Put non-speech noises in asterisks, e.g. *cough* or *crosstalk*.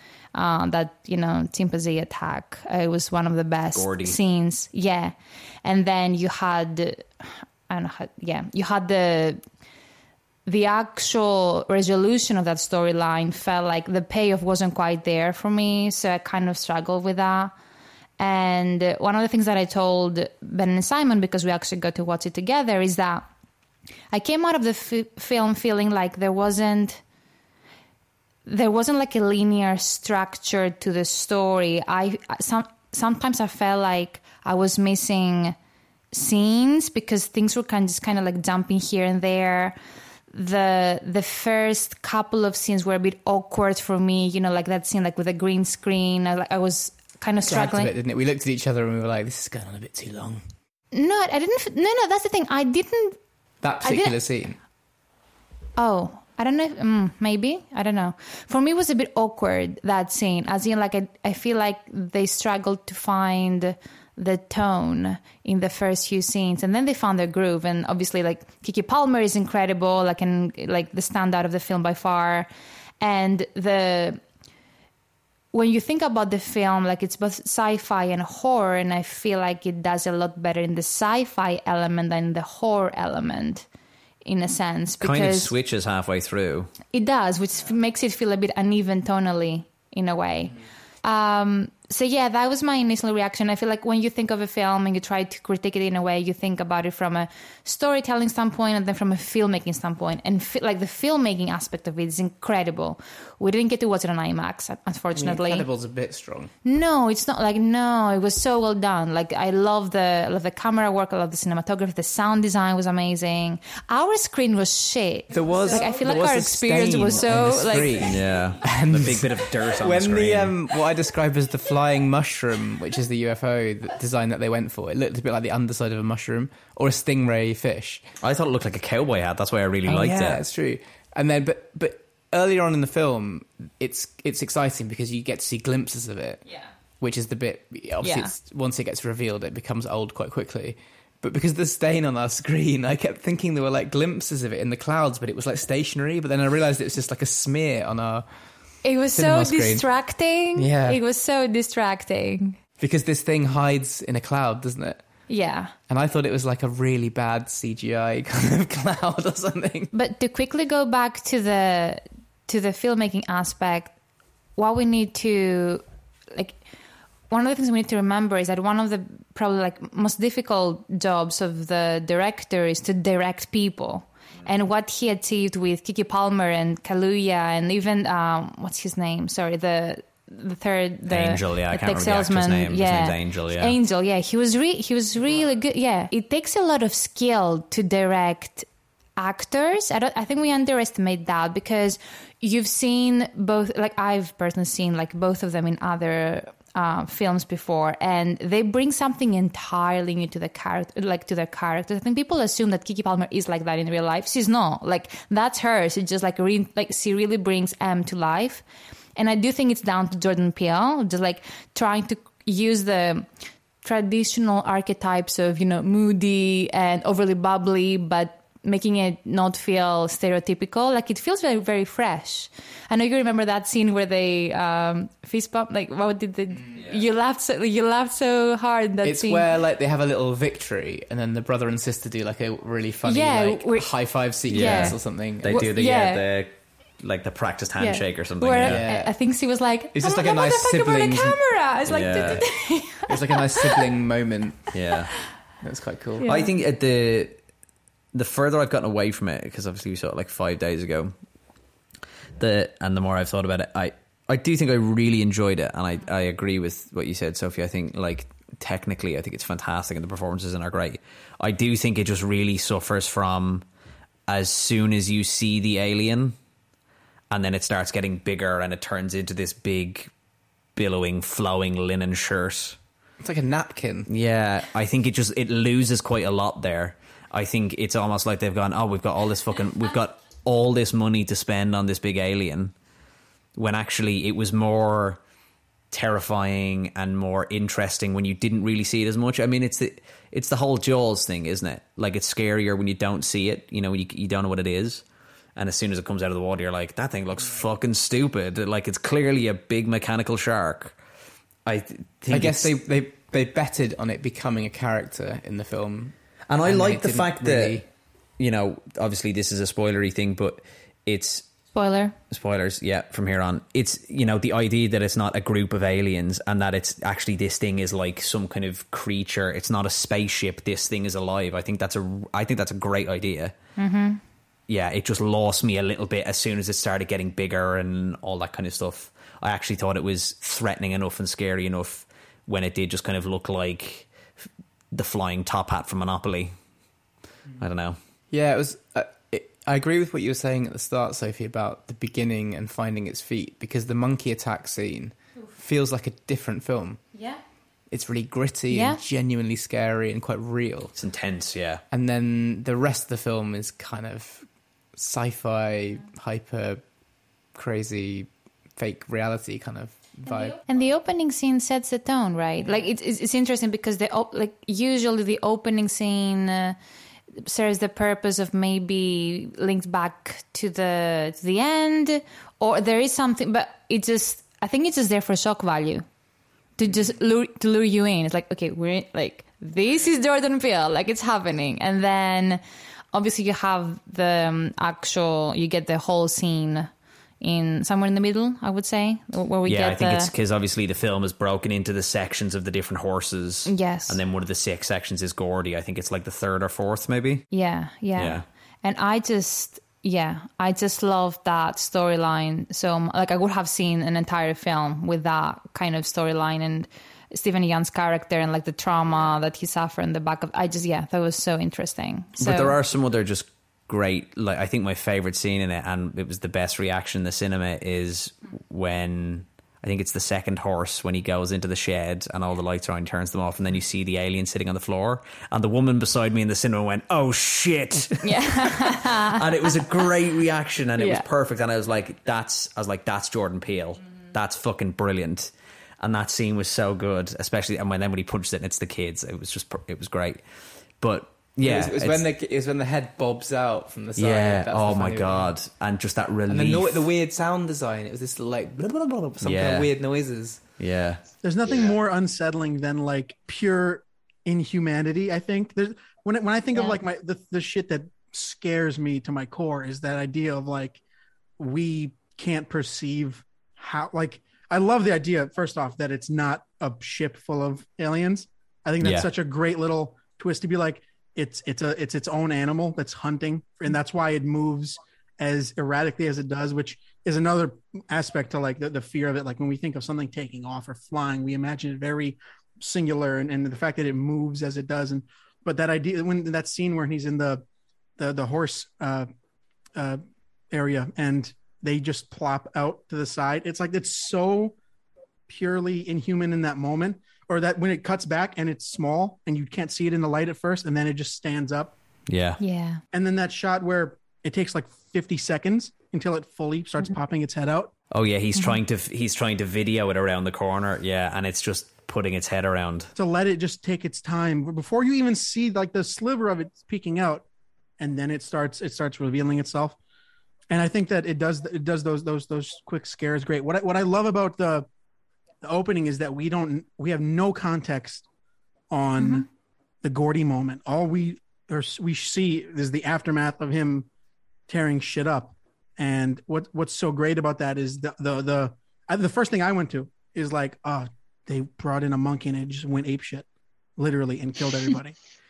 uh, that you know chimpanzee attack. Uh, it was one of the best Gordy. scenes. Yeah. And then you had i don't know how, yeah you had the the actual resolution of that storyline felt like the payoff wasn't quite there for me so i kind of struggled with that and one of the things that I told Ben and Simon, because we actually got to watch it together, is that I came out of the f- film feeling like there wasn't there wasn't like a linear structure to the story. I some sometimes I felt like I was missing scenes because things were kind of just kind of like jumping here and there. The the first couple of scenes were a bit awkward for me, you know, like that scene like with a green screen. I, I was kind of struggling. bit, didn't it? We looked at each other and we were like, "This is going on a bit too long." No, I didn't. No, no, that's the thing. I didn't. That I didn't- particular scene. Oh, I don't know. if- Mm, maybe I don't know. For me, it was a bit awkward that scene. As in, like I, I feel like they struggled to find the tone in the first few scenes, and then they found their groove. And obviously, like Keke Palmer is incredible, like and like the standout of the film by far. And the when you think about the film, like it's both sci-fi and horror, and I feel like it does a lot better in the sci-fi element than the horror element, in a sense. Because it Kind of switches halfway through. it does, which makes it feel a bit uneven tonally in a way. Um, so yeah, that was my initial reaction. I feel like when you think of a film and you try to critique it in a way, you think about it from a storytelling standpoint and then from a filmmaking standpoint. And fi- like the filmmaking aspect of it is incredible. We didn't get to watch it on IMAX, unfortunately. The Incredible's a bit strong. No, it's not like no. It was so well done. Like I love the I love the camera work. I love the cinematography. The sound design was amazing. Our screen was shit. There was. Like I feel like our experience was so like. Yeah, *laughs* And the big bit of dirt on when the screen. the um, what I describe as the flying mushroom, which is the UFO design that they went for, it looked a bit like the underside of a mushroom or a stingray fish. I thought it looked like a cowboy hat. That's why I really Oh, liked yeah, it. it's true. And then, but but earlier on in the film, it's it's exciting because you get to see glimpses of it. Yeah. Which is the bit obviously Yeah. it's, once it gets revealed, it becomes old quite quickly. But because of the stain on our screen, I kept thinking there were like glimpses of it in the clouds, but it was like stationary. But then I realised it was just like a smear on our it was so screen. distracting. Yeah. it was so distracting. because this thing hides in a cloud, doesn't it? Yeah. And I thought it was like a really bad CGI *laughs* kind of cloud or something. But to quickly go back to the to the filmmaking aspect, what we need to like one of the things we need to remember is that one of the probably like most difficult jobs of the director is to direct people. And what he achieved with Keke Palmer and Kaluuya and even um, what's his name? Sorry, the the third the, Angel, yeah, I the can't tech remember the name. His Yeah, name's Angel, yeah. Angel. Yeah, he was re- he was really good. Yeah, it takes a lot of skill to direct actors. I don't. I think we underestimate that because you've seen both. Like I've personally seen like both of them in other uh, films before, and they bring something entirely new to the character, like to their characters. I think people assume that Keke Palmer is like that in real life. She's not. Like that's her. She just like re- like she really brings Em to life, and I do think it's down to Jordan Peele, just like trying to use the traditional archetypes of you know moody and overly bubbly but making it not feel stereotypical like it feels very very fresh i know you remember that scene where they um fist bump like what did they you laughed so you laughed so hard that It's scene where like they have a little victory, and then the brother and sister do like a really funny Yeah, like high five sequence Yeah. or something. They do the yeah. yeah. the like the practiced handshake or something. Where yeah. I, I think she was like It's just "I'm like a nice motherfucker for the siblings- camera it's like Yeah. *laughs* It's like a nice sibling moment. yeah. That's quite cool. Yeah. I think at the the further I've gotten away from it, because obviously we saw it like five days ago, the and the more I've thought about it, I I do think I really enjoyed it, and I I agree with what you said, Sophie. I think like technically, I think it's fantastic, and the performances in are great. I do think it just really suffers from as soon as you see the alien, and then it starts getting bigger, and it turns into this big, billowing, flowing linen shirt. It's like a napkin. Yeah, I think it just it loses quite a lot there. I think it's almost like they've gone, oh, we've got all this fucking, we've got all this money to spend on this big alien, when actually it was more terrifying and more interesting when you didn't really see it as much. I mean, it's the it's the whole Jaws thing, isn't it? Like it's scarier when you don't see it. You know, when you you don't know what it is. And as soon as it comes out of the water, you're like, that thing looks fucking stupid. Like it's clearly a big mechanical shark. I th- think I guess they, they they betted on it becoming a character in the film, And I And like the fact really- that, you know, obviously this is a spoilery thing, but it's spoiler spoilers, yeah, from here on. It's, you know, the idea that it's not a group of aliens and that it's actually this thing is like some kind of creature. It's not a spaceship. This thing is alive. I think that's a, I think that's a great idea. Mm-hmm. Yeah, it just lost me a little bit as soon as it started getting bigger and all that kind of stuff. I actually thought it was threatening enough and scary enough when it did just kind of look like the flying top hat from Monopoly. I don't know. Yeah, it was. Uh, it, I agree with what you were saying at the start, Sophie, about the beginning and finding its feet because the monkey attack scene feels like a different film. yeah It's really gritty Yeah. and genuinely scary and quite real. It's intense, yeah. And then the rest of the film is kind of sci-fi, hyper, crazy, fake reality kind of vibe. And the opening scene sets the tone, right? Like it's it's, it's interesting because the op- like usually the opening scene uh, serves the purpose of maybe linked back to the to the end, or there is something, but it just I think it's just there for shock value to just lure to lure you in. It's like okay, we're in, like this is Jordan Peele, like it's happening, and then obviously you have the um, actual you get the whole scene in somewhere in the middle. I would say where we yeah, I think the, it's because obviously the film is broken into the sections of the different horses. Yes. And then one of the six sections is Gordy. I think it's like the third or fourth, maybe. Yeah, yeah. Yeah. And I just, yeah, I just love that storyline. So, like, I would have seen an entire film with that kind of storyline and Steven Yeun's character and like the trauma that he suffered in the back of. I just, yeah, that was so interesting. So, but there are some other just great like I think my favorite scene in it and it was the best reaction in the cinema is when I think it's the second horse when he goes into the shed and all the lights are on, turns them off, and then you see the alien sitting on the floor. And the woman beside me in the cinema went, "Oh shit!" yeah, *laughs* and it was a great reaction, and it Yeah. was perfect. And I was like, "That's," I was like, "That's Jordan Peele. That's fucking brilliant." And that scene was so good, especially and when then when he punched it and it's the kids, it was just it was great. But yeah, it was, it's- when the it was when the head bobs out from the side. yeah. That's Oh my funny bit. god! And just that relief. And the, no- the weird sound design. It was this like blah, blah, blah, blah, some kind Yeah. of weird noises. yeah, There's nothing more unsettling than like pure inhumanity. I think there's when it, when I think of like my the, the shit that scares me to my core is that idea of like we can't perceive how like I love the idea first off that it's not a ship full of aliens. I think that's Yeah. such a great little twist to be like it's it's a it's its own animal that's hunting and that's why it moves as erratically as it does which is another aspect to like the, the fear of it. Like when we think of something taking off or flying we imagine it very singular and, and the fact that it moves as it does. And but that idea when that scene where he's in the the the horse uh uh area and they just plop out to the side it's like it's so purely inhuman in that moment or that when it cuts back and it's small and you can't see it in the light at first and then it just stands up. Yeah, yeah, and then that shot where it takes like 50 seconds until it fully starts popping its head out. Oh yeah, he's Mm-hmm. trying to he's trying to video it around the corner. Yeah, and it's just putting its head around. to let it just take its time. Before you even see like the sliver of it peeking out and then it starts it starts revealing itself. And i think that it does it does those those those quick scares great. What I, what i love about the the opening is that we don't we have no context on mm-hmm. the gordy moment. All we or we see is the aftermath of him tearing shit up. And what what's so great about that is the the the I, the first thing i went to is like oh they brought in a monkey and it just went ape shit literally and killed everybody. *laughs*